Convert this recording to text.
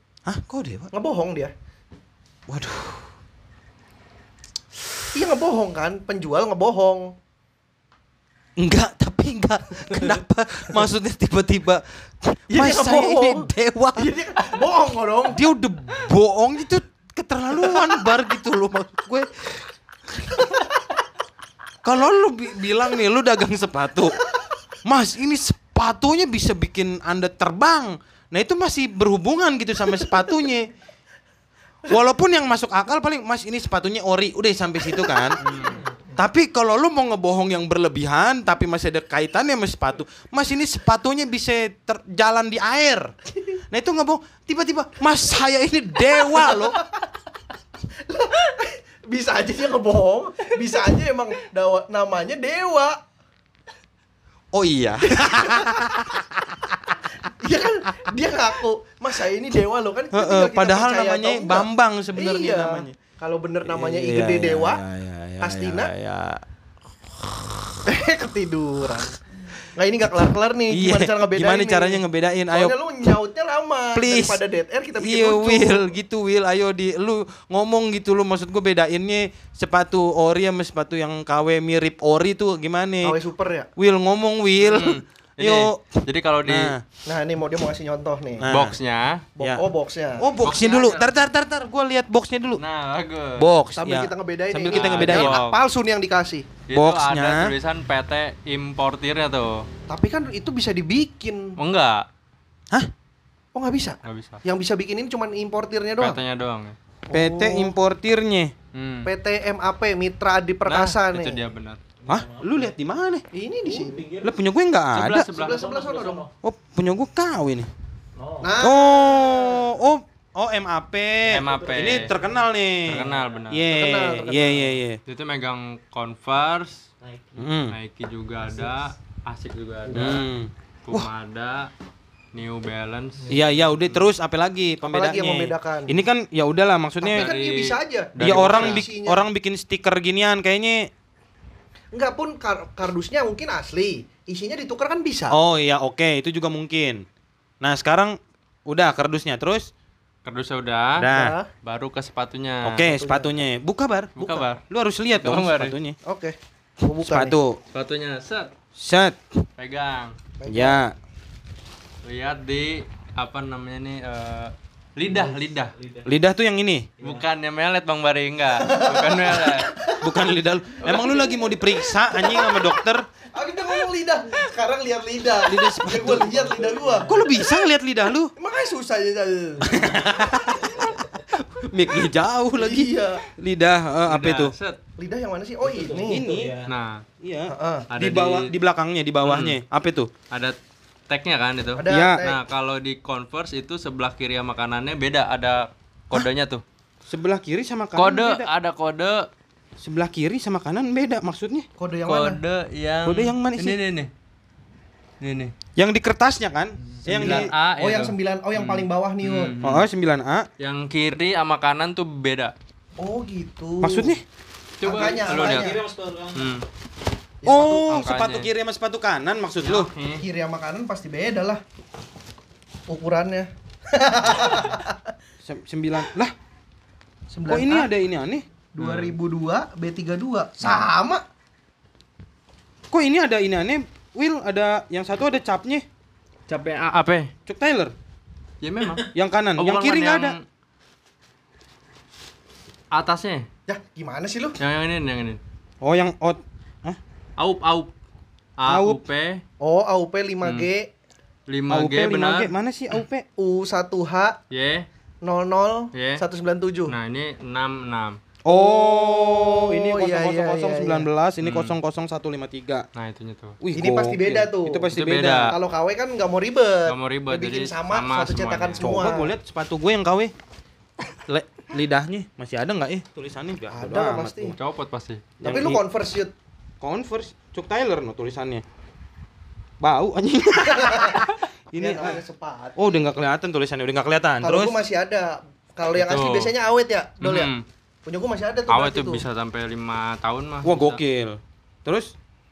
Hah, kok dewa? Ngebohong dia. Waduh. Iya ngebohong kan, penjual ngebohong. Enggak, tapi enggak. Kenapa? Maksudnya tiba-tiba Iya, Mas dia saya ini ngebohong. dewa. Iya dia bohong kok dong. Dia udah bohong itu keterlaluan bar gitu loh maksud gue. Kalau lu bi- bilang nih lu dagang sepatu. Mas, ini sepatunya bisa bikin Anda terbang. Nah, itu masih berhubungan gitu sama sepatunya. Walaupun yang masuk akal paling Mas ini sepatunya ori, udah sampai situ kan. Tapi kalau lu mau ngebohong yang berlebihan tapi masih ada kaitannya sama sepatu, Mas ini sepatunya bisa ter- jalan di air. Nah, itu ngebohong tiba-tiba Mas saya ini dewa loh. Bisa aja dia ngebohong, bisa aja emang dawa- namanya dewa. Oh iya. Iya kan dia ngaku, Mas saya ini dewa loh kan. Heeh, ketika kita padahal percaya namanya atau enggak. Bambang sebenarnya Iya. namanya. Kalau bener namanya Iya, IGD iya, Dewa, iya, iya, iya, Kastina. iya, eh ketiduran. Nah ini gak kelar-kelar nih. Iya. Gimana cara ngebedain? Gimana nih? caranya ngebedain? Ayo. Soalnya lu nyautnya lama. Please. Daripada dead air kita bikin Iya lucu. Will, gitu Will, ayo di lu ngomong gitu lu maksud gue bedainnya sepatu ori sama sepatu yang KW mirip ori tuh gimana? KW super ya. Will ngomong Will. Hmm, Ini, Yuk. jadi kalau di Nah. Nah ini mau dia mau ngasih nyontoh nih. Nah. boxnya, Bo- Ya. Oh boxnya. Oh, boxnya Boxnya dulu. aja. Tar tar tar tar, gua lihat boxnya dulu. nah bagus. Box. Sambil ya. kita ngebedain Sambil nih. kita Nah, ngebedain. jawab. Jangan palsu nih yang dikasih. itu boxnya. ada tulisan PT importirnya tuh. Oh, Tapi kan itu bisa dibikin. Enggak, Hah? Oh nggak bisa. nggak bisa. Yang bisa bikin ini cuman importirnya doang. PT-nya doang. ya. PT Oh. importirnya. Hmm. PT MAP Mitra Adi Perkasa nah, nih. Itu dia benar. Hah? Lu lihat di mana? Ini di sini. pinggir Lah punya gue nggak ada. Sebelah, sebelah. Sebelah sebelah sono dong. Oh, punya gue KW nih. no Nah, Oh, oh, oh MAP. MAP. Ini terkenal nih. Terkenal, benar. Ye, Terkenal, terkenal. ye, ye, ye. Itu megang Converse, naik Hmm. Nike juga ada, Asics juga ada, Hmm. Puma ada, New Balance. Iya, ya udah terus apa lagi pembedanya? Apalagi yang membedakan? Ini kan ya udahlah tapi maksudnya kan dia bisa aja. ya dari orang bik bik- orang bikin stiker ginian kayaknya. Enggak pun kar- kardusnya mungkin asli, isinya ditukar kan bisa. Oh iya, oke, itu juga mungkin. Nah, sekarang udah kardusnya terus. Kardusnya udah, Udah. Nah, baru ke sepatunya. Oke, sepatunya. Buka, Bar. Nah, Buka, Bar. Lu harus lihat Buka, dong Bar. sepatunya. Oke. Gua buka Sepatu. Sepatunya set, Set. pegang. Ya. Lihat di apa namanya nih eh, lidah, lidah. Lidah tuh yang ini. Bukannya melet Bang Bari enggak. Bukan melet. Bukan lidah lu. Emang lu lagi mau diperiksa anjing sama dokter? nih. Ah, kita ngomong lidah. Sekarang lihat lidah. Lidah Lidah sepatu. Gua lihat lidah gua. Kok lu bisa ngeliat lidah lu? Makanya susah ya, aja. Miknya jauh lagi. Iya. Lidah eh, apa Lidah, itu? set. Lidah yang mana sih? Oh, ini. Ini. Nah, Iya. Heeh. ada Di bawah di di, Hmm. belakangnya, di bawahnya. Apa itu? ada tag-nya kan itu. Ada Iya. tag. Nah, kalau di Converse itu sebelah kiri sama kanannya beda, ada kodenya tuh. Sebelah kiri sama kanan Kode beda. ada kode Sebelah kiri sama kanan beda maksudnya. kode yang mana? kode yang Kode yang mana sih? Ini nih nih. Ini nih. Yang di kertasnya kan? Yang di 9A Oh, yang itu. 9. Oh, yang paling Hmm. bawah nih, Yun. Oh, 9A. Yang kiri sama kanan tuh beda. Oh, gitu. Maksudnya? Coba Angkanya, Iya. lu lihat. angkanya. kiri harus pelan Hmm. oh, angkanya. sepatu Ya. kiri sama sepatu kanan maksud lu. Hmm. kiri sama kanan pasti beda lah ukurannya. Se- Sembilan. Lah, 9 kok ini ada ini aneh? 2002 B32 sama. Kok ini ada ini aneh? Will ada yang satu ada capnya. Capek A apa? Cuk Taylor. Ya memang. Yang kanan, Oh, yang bukan, kiri bukan, nggak ada. yang Atasnya. Ya, gimana sih lu? Yang yang ini yang ini. Oh, yang out. Hah? Aup aup. Aup. AUP Oh, AUP 5G Hmm. 5G AUP, 5G. benar. Hmm. Mana sih AUP? U1H Y. 00 Iya. 197. Nah, ini 66. Oh, ini Oh, iya, iya, iya, 000019, ini Hmm. 00153. Nah, itunya tuh. Wih, Ini pasti gokil. beda tuh. Itu pasti Itu beda. beda. Kalau KW kan nggak mau ribet. Nggak mau ribet, Dibikin jadi sama, sama satu semuanya. cetakan semua. Coba gue lihat sepatu gue yang KW. Le- lidahnya masih ada nggak ya tulisannya? Udah, Ada bodo lah amat pasti. gua. Copot pasti. Tapi Yang lu ini. converse Yud. Converse, Cuk Taylor no tulisannya. Bau anjing. Ya, ini kalau eh. ada Nah, sepatu. Oh, udah nggak kelihatan tulisannya, udah nggak kelihatan. Kalau Terus gua masih ada. Kalau yang asli Itu. biasanya awet ya, Dol ya. Mhm. Punya gua masih ada tuh. Awet berarti tuh bisa sampai 5 tahun mah. wah bisa. gokil. Terus